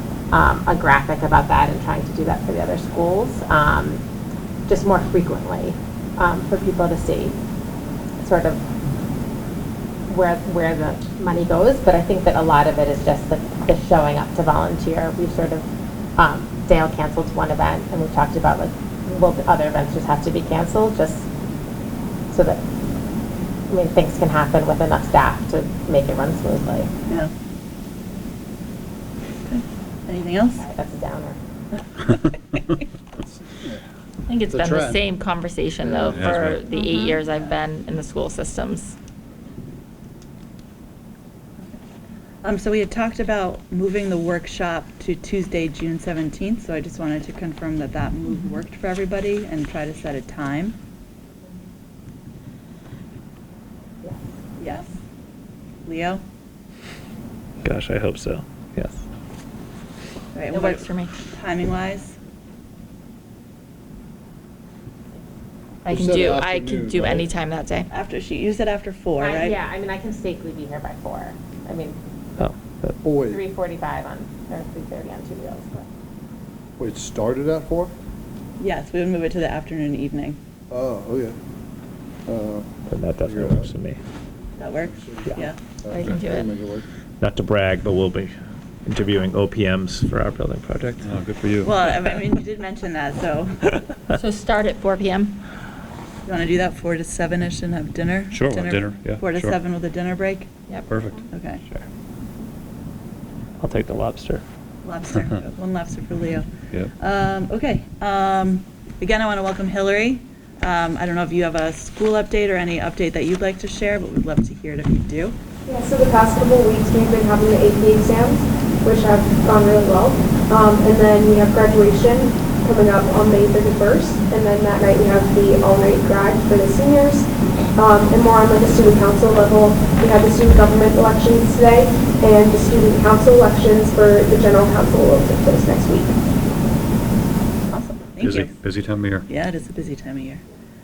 um, a graphic about that and trying to do that for the other schools, um, just more frequently, um, for people to see, sort of where, where the money goes, but I think that a lot of it is just the, the showing up to volunteer. We've sort of, um, Dale canceled one event, and we've talked about, like, will the other events just have to be canceled, just so that, I mean, things can happen with enough staff to make it run smoothly. Yeah. Okay. Anything else? Sorry, That's a downer. I think it's It's a been the trend. same conversation though It has for been. the eight years I've been in the school systems. Um, so we had talked about moving the workshop to Tuesday, June seventeenth, so I just wanted to confirm that that move worked for everybody and try to set a time. Yes. Yes. Leo? Gosh, I hope so. Yes. All right, It what- works for me. Timing wise? I You can said do, I afternoon, can do right? any time that day. After she, you said after four, I- right? Uh, Yeah, I mean, I can safely be here by four. I mean, Oh, that- Wait, three forty-five on, or three thirty on two wheels, but. wait, started at four? Yes, we would move it to the afternoon, evening. Oh, oh, yeah. Uh, then that definitely figure it works out. for me. That work? Yeah. Yeah. I can do I'll it. make work. Not to brag, but we'll be interviewing OPMs for our building project. Oh, good for you. Well, I mean, you did mention that, so So start at four PM. you want to do that four to seven-ish and have dinner? Sure, we'll have dinner, yeah, Four to sure. seven with a dinner break? Yep. Perfect. Okay. Sure. I'll take the lobster. Lobster, one lobster for Leo. Yep. Um, Okay. Um, Again, I want to welcome Hillary. Um, I don't know if you have a school update or any update that you'd like to share, but we'd love to hear it if you do. Yeah, so the past couple of weeks, we've been having the AP exams, which have gone really well. Um, and then we have graduation coming up on May 31st. And then that night, we have the all-night grad for the seniors. Um, and more on like the student council level, we had the student government elections today and the student council elections for the general council will take place next week. Awesome. Thank Busy, you. busy time of year. Yeah, it is a busy time of year.